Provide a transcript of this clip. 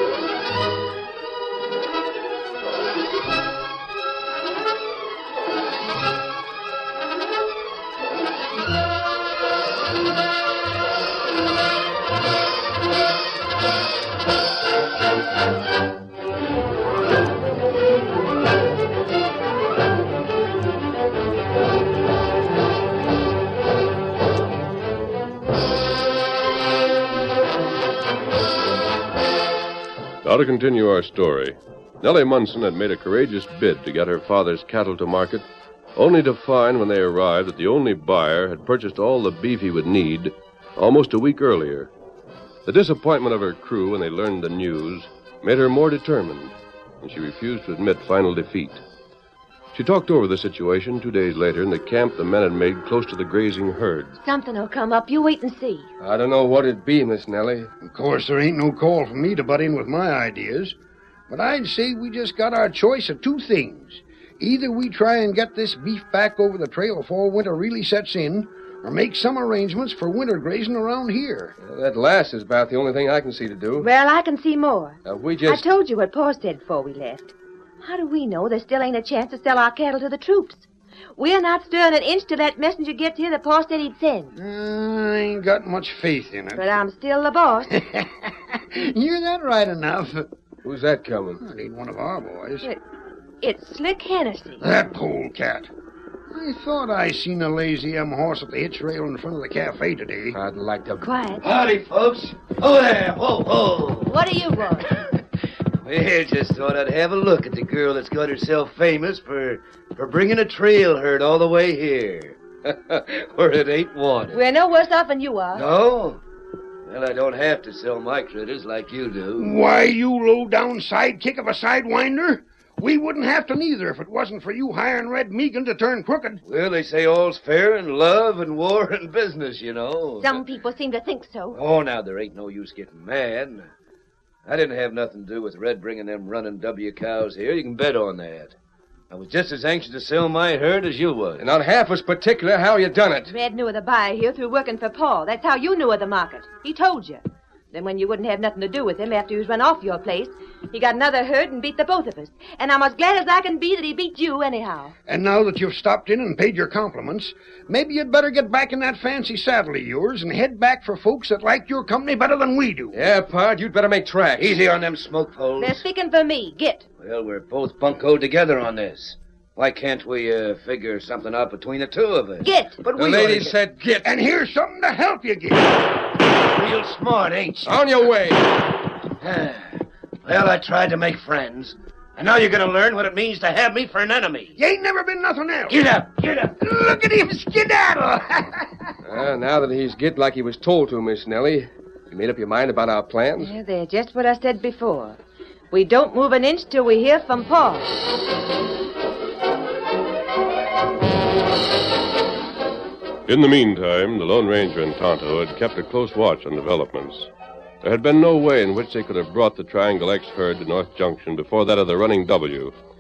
Now to continue our story. Nellie Munson had made a courageous bid to get her father's cattle to market, only to find when they arrived that the only buyer had purchased all the beef he would need almost a week earlier. The disappointment of her crew when they learned the news made her more determined, and she refused to admit final defeat. She talked over the situation two days later in the camp the men had made close to the grazing herd. Something will come up. You wait and see. I don't know what it'd be, Miss Nellie. Of course, there ain't no call for me to butt in with my ideas, but I'd say we just got our choice of two things. Either we try and get this beef back over the trail before winter really sets in, or make some arrangements for winter grazing around here. That last is about the only thing I can see to do. Well, I can see more. Uh, we just. I told you what Pa said before we left. How do we know there still ain't a chance to sell our cattle to the troops? We're not stirring an inch till that messenger gets here that Pa said he'd send. Uh, I ain't got much faith in it. But I'm still the boss. You're that right enough. Who's that coming? That ain't one of our boys. It's Slick Hennessy. That polecat. I thought I seen a lazy M horse at the hitch rail in front of the cafe today. I'd like to. Quiet. Howdy, folks. Oh, there. Whoa, whoa. What do you want? Well, just thought I'd have a look at the girl that's got herself famous for for bringing a trail herd all the way here. Where it ain't wanted. We're no worse off than you are. No? Well, I don't have to sell my critters like you do. Why, you low down sidekick of a sidewinder? We wouldn't have to neither if it wasn't for you hiring Red Meegan to turn crooked. Well, they say all's fair in love and war and business, you know. Some people seem to think so. Oh, now, there ain't no use getting mad. I didn't have nothing to do with Red bringing them running W cows here. You can bet on that. I was just as anxious to sell my herd as you was. And on half as particular how you done it. Red knew of the buyer here through working for Paul. That's how you knew of the market. He told you. Then when you wouldn't have nothing to do with him after he was run off your place, he got another herd and beat the both of us. And I'm as glad as I can be that he beat you anyhow. And now that you've stopped in and paid your compliments, maybe you'd better get back in that fancy saddle of yours and head back for folks that like your company better than we do. Yeah, Pard, you'd better make tracks. Easy on them smoke poles. They're speaking for me. Get. Well, we're both buncoed together on this. Why can't we uh, figure something out between the two of us? Get. But The we lady oughta said, get And here's something to help you get. get real smart, ain't you? on your way. well, I tried to make friends. And now you're going to learn what it means to have me for an enemy. You ain't never been nothing else. Get up, get up. Look at him skedaddle. Ah, now that he's get like he was told to, Miss Nellie, you made up your mind about our plans? Yeah, they're just what I said before. We don't move an inch till we hear from Paul. In the meantime, the Lone Ranger and Tonto had kept a close watch on developments. There had been no way in which they could have brought the Triangle X herd to North Junction before that of the Running W.